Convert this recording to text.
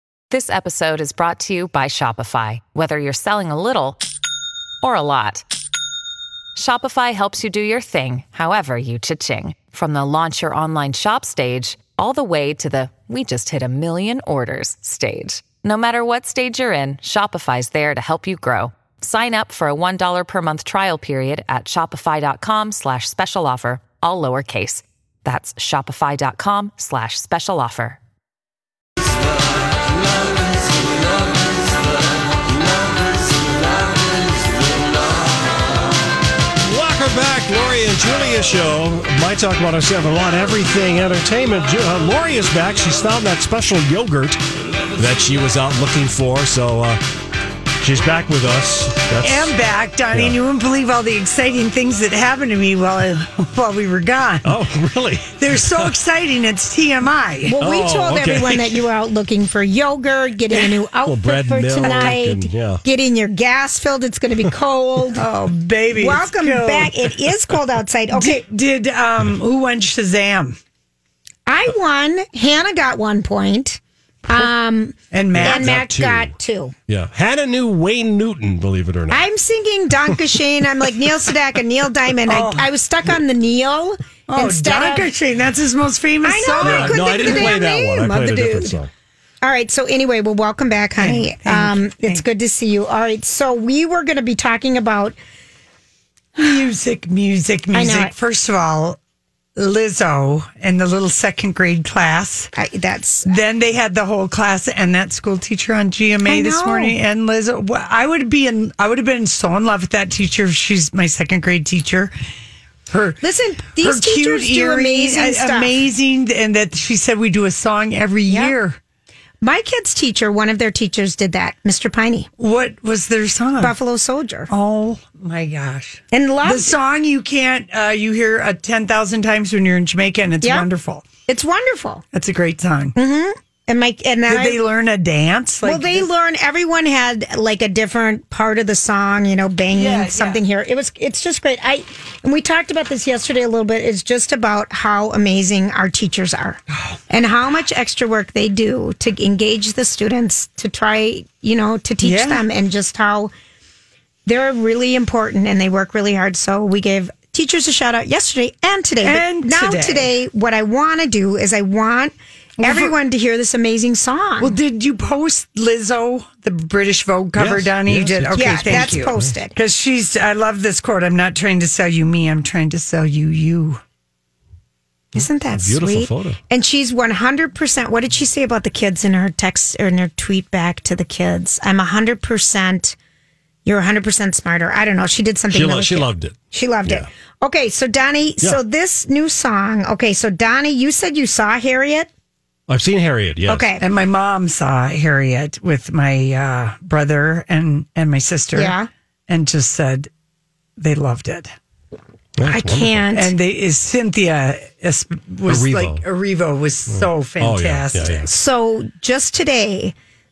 This episode is brought to you by Shopify. Whether you're selling a little or a lot, Shopify helps you do your thing, however you cha-ching. From the launch your online shop stage, all the way to the we just hit a million orders stage. No matter what stage you're in, Shopify's there to help you grow. Sign up for a $1 per month trial period at shopify.com slash special offer, all lowercase. That's shopify.com slash special offer. Welcome back, Lori and Julia show. My Talk 107 on everything entertainment. Ju- Uh, Lori is back. She's found that special yogurt that she was out looking for, so uh, she's back with us. That's, am back, Donnie. Yeah. And you wouldn't believe all the exciting things that happened to me while I, while we were gone. Oh, really? They're so exciting. It's TMI. Well, we Oh, told okay. everyone that you were out looking for yogurt, getting a new outfit bread, for milk, tonight, and- yeah. getting your gas filled. It's going to be cold. Oh, baby! it's Welcome cold. back. It is cold outside. Okay, Did, did um who won Shazam I won. Hannah got one point. Um, and Matt? Matt and Matt two. got two. Yeah. Hannah knew Wayne Newton, believe it or not. I'm singing Don Cushing. I'm like Neil Sedaka, and Neil Diamond. Oh. I, I was stuck on the Neil oh, instead Don of- Cushing. That's his most famous I know, song. I Yeah, couldn't no, I think of didn't the play damn that one. I name of played the a different dude. song. All right. So anyway, well, welcome back, honey. Thank- thank- um, it's good to see you. All right. So we were going to be talking about Music, music, know music. it. First of all, Lizzo and the little second grade class. I, that's Then they had the whole class and that school teacher on I GMA this know. morning. And Liz, wh- I would be in, I would have been so in love with that teacher. if She's my second grade teacher. Her Listen, these her teachers cute do earring, amazing a- stuff. Amazing, and that she said we do a song every Yep. year. my kids' teacher. One of their teachers did that, Mr. Piney, What was their song? Buffalo Soldier, Oh my gosh! and love. The song you can't uh, you hear uh, ten thousand times when you're in Jamaica, and it's Yep. wonderful. It's wonderful. That's a great song. And my and then Did I, they learn a dance? Mm-hmm. well, they learn. Everyone had like a different part of the song, you know, banging Yeah, something here. It was, it's just great. I and we talked about this yesterday a little bit. It's just about how amazing our teachers are, and how much extra work they do to engage the students to try, you know, to teach Yeah. them, and just how they're really important and they work really hard. So we gave teachers a shout out yesterday and today. But And now today. today, what I want to do is I want. Everyone to hear this amazing song. Well, did you post Lizzo, the British Vogue cover, Yes, Donnie? you yes, did. yes. Okay, Yeah, thank that's you. posted. Because she's, I love this quote. I'm not trying to sell you me, I'm trying to sell you you. Isn't that beautiful sweet? photo. And she's one hundred percent. What did she say about the kids in her text or in her tweet back to the kids? I'm hundred percent. You're hundred percent smarter. I don't know. She did something. She, lo- really she cute. loved it. She loved it. Okay, so Donnie. Yeah. So this new song. Okay, so Donnie, you said you saw Harriet. I've seen Harriet, yes. Okay. And my mom saw Harriet with my uh, brother and, and my sister. Yeah. And just said they loved it. That's I wonderful. can't. And they is Cynthia is, was Erivo. like Arrivo was so Oh, yeah, fantastic. yeah, yeah. So just today,